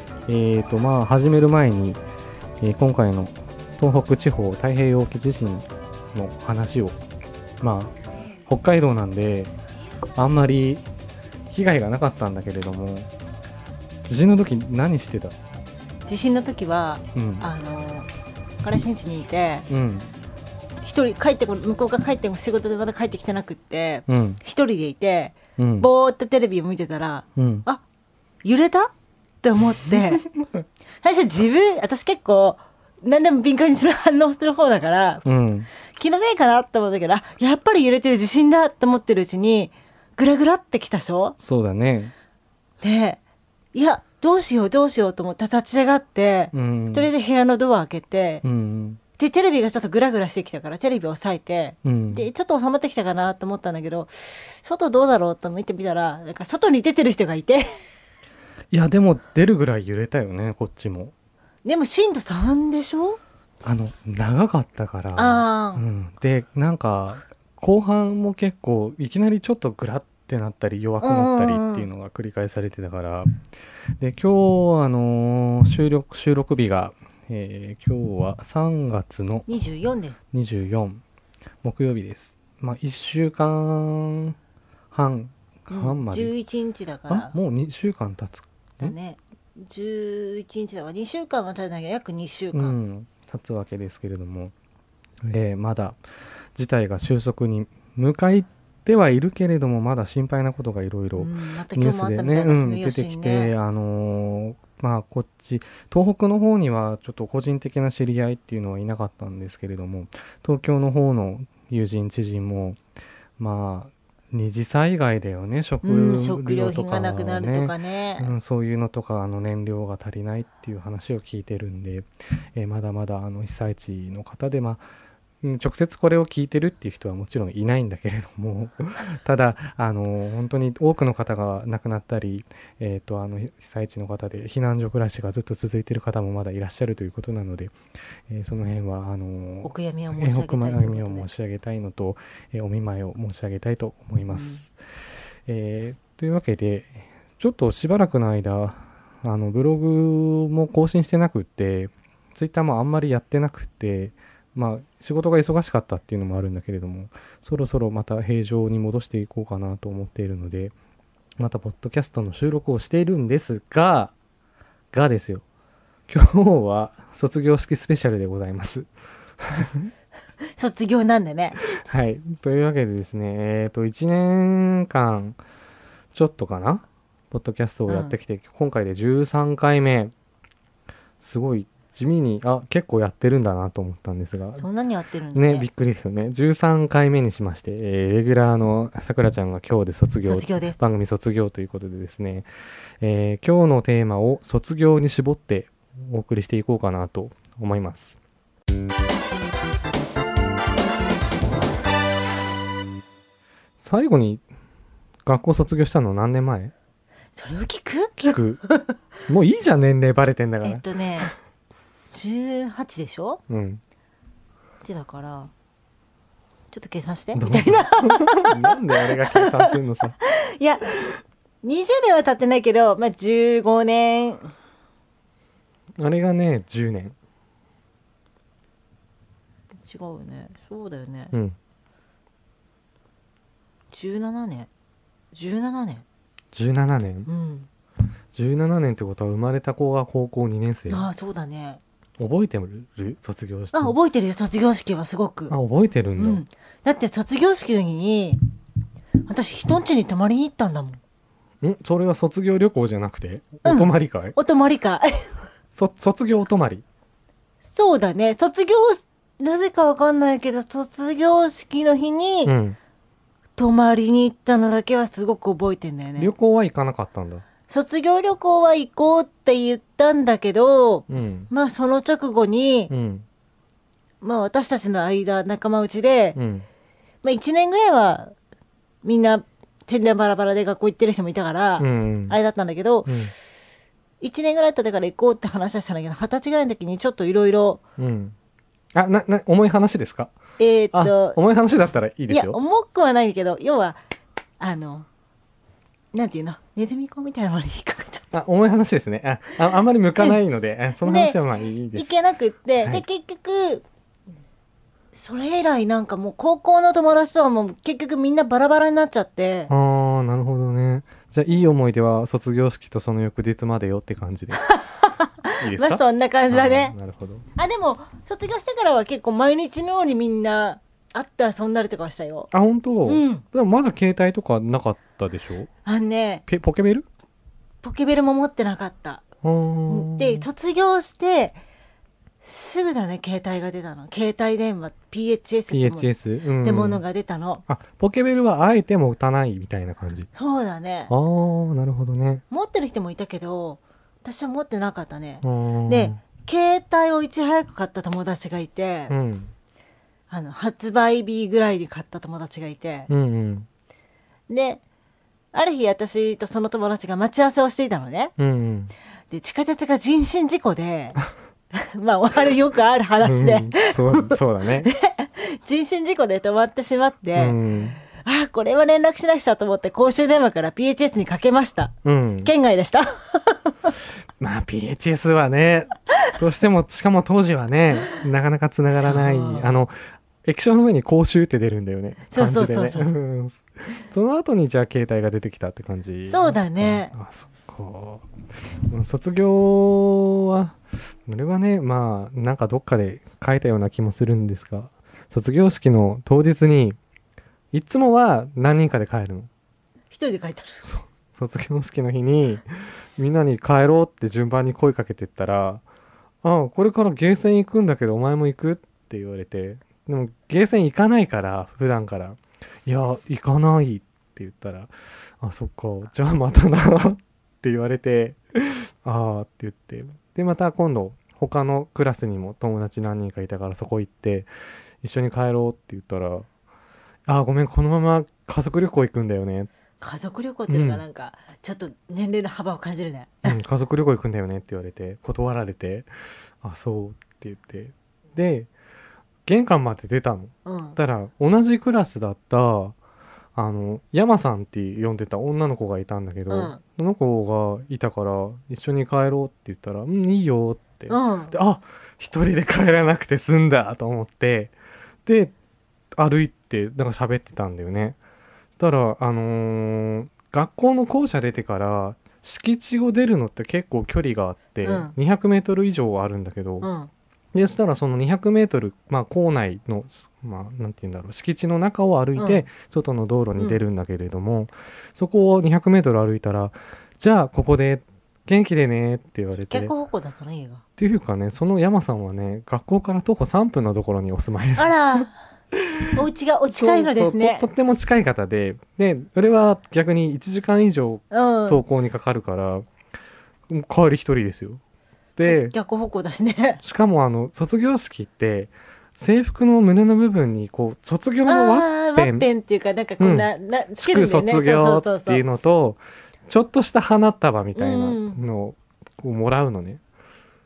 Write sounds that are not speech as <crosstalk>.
えーとまあ始める前に、えー今回の東北地方太平洋沖地震の話をまあ北海道なんであんまり被害がなかったんだけれども地震の時何してた地震の時はうんあの彼氏ん家にいてうん一人帰ってこ向こうが帰っても仕事でまだ帰ってきてなくってうん一人でいてうんぼーっとテレビを見てたらうんあ揺れたって思って最初自分私結構何でも敏感にする反応する方だからうん気のせいかなと思ったけどあやっぱり揺れてる地震だと思ってるうちにグラグラってきたでしょそうだねでいやどうしようどうしようと思って立ち上がって、うんとりあえず部屋のドア開けて、うんでテレビがちょっとグラグラしてきたからテレビを押さえて、うんでちょっと収まってきたかなと思ったんだけど外どうだろうと見てみたらなんか外に出てる人がいて <laughs> いやでも出るぐらい揺れたよねこっちもでも震度3でしょあの長かったからあーうん、でなんか後半も結構いきなりちょっとグラってなったり弱くなったりっていうのが繰り返されてたからで今日あのー収録収録日が、えー今日は3月の24で24木曜日ですまあ1週間半半まで、 11日だかあらもう2週間経つだね11日だから2週間は経たないけど約2週う間、ん、立つわけですけれども、えーまだ事態が収束に向かってはいるけれどもまだ心配なことがいろいろうんまたニュース今日もあっでたみたね、いなうすん、み出よしてにきて、ね、あのーまあこっち東北の方にはちょっと個人的な知り合いっていうのはいなかったんですけれども東京の方の友人知人もまあ二次災害だよね食うん、食料料と品かがはなくなるとかねうん、そういうのとかあの燃料が足りないっていう話を聞いてるんで、えーまだまだあの被災地の方で、まあ、うん直接これを聞いてるっていう人はもちろんいないんだけれども <laughs> ただあの本当に多くの方が亡くなったり、えー、とあの被災地の方で避難所暮らしがずっと続いてる方もまだいらっしゃるということなので、えーその辺はあのお悔やみをえー申しお上げ悔たやいといみうことを申でし上げたいのと、えーお見舞いを申し上げたいと思います。えーというわけで、ちょっとしばらくの間、あのブログも更新してなくって、ツイッターもあんまりやってなくって、まあ、仕事が忙しかったっていうのもあるんだけれども、そろそろまた平常に戻していこうかなと思っているので、またポッドキャストの収録をしているんですが、がですよ。今日は卒業式スペシャルでございます。卒業なんでね <laughs> はい。というわけでですね、えっ、と、1年間ちょっとかな、ポッドキャストをやってきて、今回で13回目。すごい地味に、あ、結構やってるんだなと思ったんですが、そんなにやってるんだね、びっくりですよね。13回目にしまして、えーレギュラーのさくらちゃんが今日で卒業、卒業です番組卒業ということでですね、えー今日のテーマを卒業に絞ってお送りしていこうかなと思います。最後に学校卒業したの何年前それを聞く聞 <laughs> く。もういいじゃん、年齢バレてんだかえっら。とね18でしょうん。ってだからちょっと計算してどみうたい <laughs> ななんで俺が計算するのさ。 <laughs> いや20年は経ってないけど、まあ、15年あれがね、10年。違うよねそうだよね、うん。 17年17年17年。うん17年ってことは生まれた子が高校2年生ああそうだね覚えてる卒業してあ覚えてるよ卒業式はすごくあ覚えてるうんだ、んだって卒業式の時に私人ん家に泊まりに行ったんだもんんそれは卒業旅行じゃなくてうんお泊まりかい、お泊まりかそ卒業お泊まりそうだね卒業なぜかわかんないけど卒業式の日に、うん泊まりに行ったのだけはすごく覚えてんだよね旅。行は行かなかったんだ卒業旅行は行こうって言ったんだけど、うんまあその直後にう、んまあ私たちの間、仲間内で、うんまあ1年ぐらいはみんな全然バラバラで学校行ってる人もいたから、うんあれだったんだけど、うん1年ぐらい経ってから行こうって話はしたんだけど、20歳ぐらいの時にちょっといろいろ、うんあなな重い話ですかえーっあと、重い話だったらいいいですや、よ重くはないけど、要は、あのなんていうのネズミ子みたいなものに引っかかっちゃっあ、重い話ですね。あ、ああんまり向かないので、あその話はまあいいてでいす。けなくって、はでい結局それ以来なんかもう高校の友達とはもう結局みんなバラバラになっちゃってあー、なるほどね。じゃあ、いい思い出は卒業式とその翌日までよって感じで。 <laughs> いいですまかあそんな感じだねあーなるほど。あでも卒業してからは結構毎日のようにみんな会って遊んだりとかはしたよあ、本当。うんでもまだ携帯とかなかったでしょあのねペポケベルポケベルも持ってなかったあーで卒業してすぐだね携帯が出たの携帯電話 PHS っても PHS。うん。ってものが出たの、あ、ポケベルはあえても打たないみたいな感じ。そうだねあー、なるほどね。持ってる人もいたけど私は持ってなかったねあ、ーで、携帯をいち早く買った友達がいて、うん。あの発売日ぐらいに買った友達がいて、うんうん。である日私とその友達が待ち合わせをしていたのねうんうん。で地下鉄が人身事故 <laughs> でまああれよくある話で、うんそう、そうだ <laughs> ね。人身事故で止まってしまって、うん。ああ、これは連絡しなくちゃと思って、公衆電話から PHS にかけました。うん。県外でした。 <laughs> まあ PHS はね、どうしても、しかも当時はね、なかなか繋がらない。そうあの、液晶の上に公衆って出るんだよね。そうそうそう漢字でねうんその後にじゃあ携帯が出てきたって感じ。そうだねうんあ、そっか。卒業は、それはね、まあ、なんかどっかで書いたような気もするんですが、卒業式の当日に、いつもは何人かで帰るの。一人で書いてある。卒業式の日にみんなに帰ろうって順番に声かけてったら「あこれからゲーセン行くんだけどお前も行く?」って言われてでもゲーセン行かないから普段から「いや行かない」って言ったら「あそっかじゃあまたな」って言われて「ああ」って言ってでまた今度他のクラスにも友達何人かいたからそこ行って一緒に帰ろうって言ったら「ああごめんこのまま家族旅行行くんだよね」家族旅行っていうのうがんなんか、ちょっと年齢の幅を感じるね。うん、家族旅行行くんだよねって言われて断られてあそうって言ってで玄関まで出たのうん。たら同じクラスだったあの山さんって呼んでた女の子がいたんだけど、うんその子がいたから一緒に帰ろうって言ったら「うんいいよ」って、うんで。あ一人で帰らなくて済んだと思ってで歩いてなんか喋ってたんだよねそしたらあのー学校の校舎出てから敷地を出るのって結構距離があって、うん200メートル以上はあるんだけど、うん。でそしたらその200メートル、まあ、校内の、まあ、なんて言うんだろう敷地の中を歩いて、うん外の道路に出るんだけれども、そこを200メートル歩いたらじゃあここで元気でねって言われて逆方向だったね、家が。っていうかねその山さんはね学校から徒歩3分のところにお住まいであら、お家がお近いのですねそうそうと。とっても近い方でで俺は逆に1時間以上うん登。校にかかるから、帰り一人ですよで逆方向だしね。しかもあの卒業式って制服の胸の部分にこう卒業あのあワッー、ワペンッペンっていうか、なんかこんな、な、つける祝んだよね。卒業そうっそていううそう。のとちょっとした花束みたいなうんのをこうもらうのね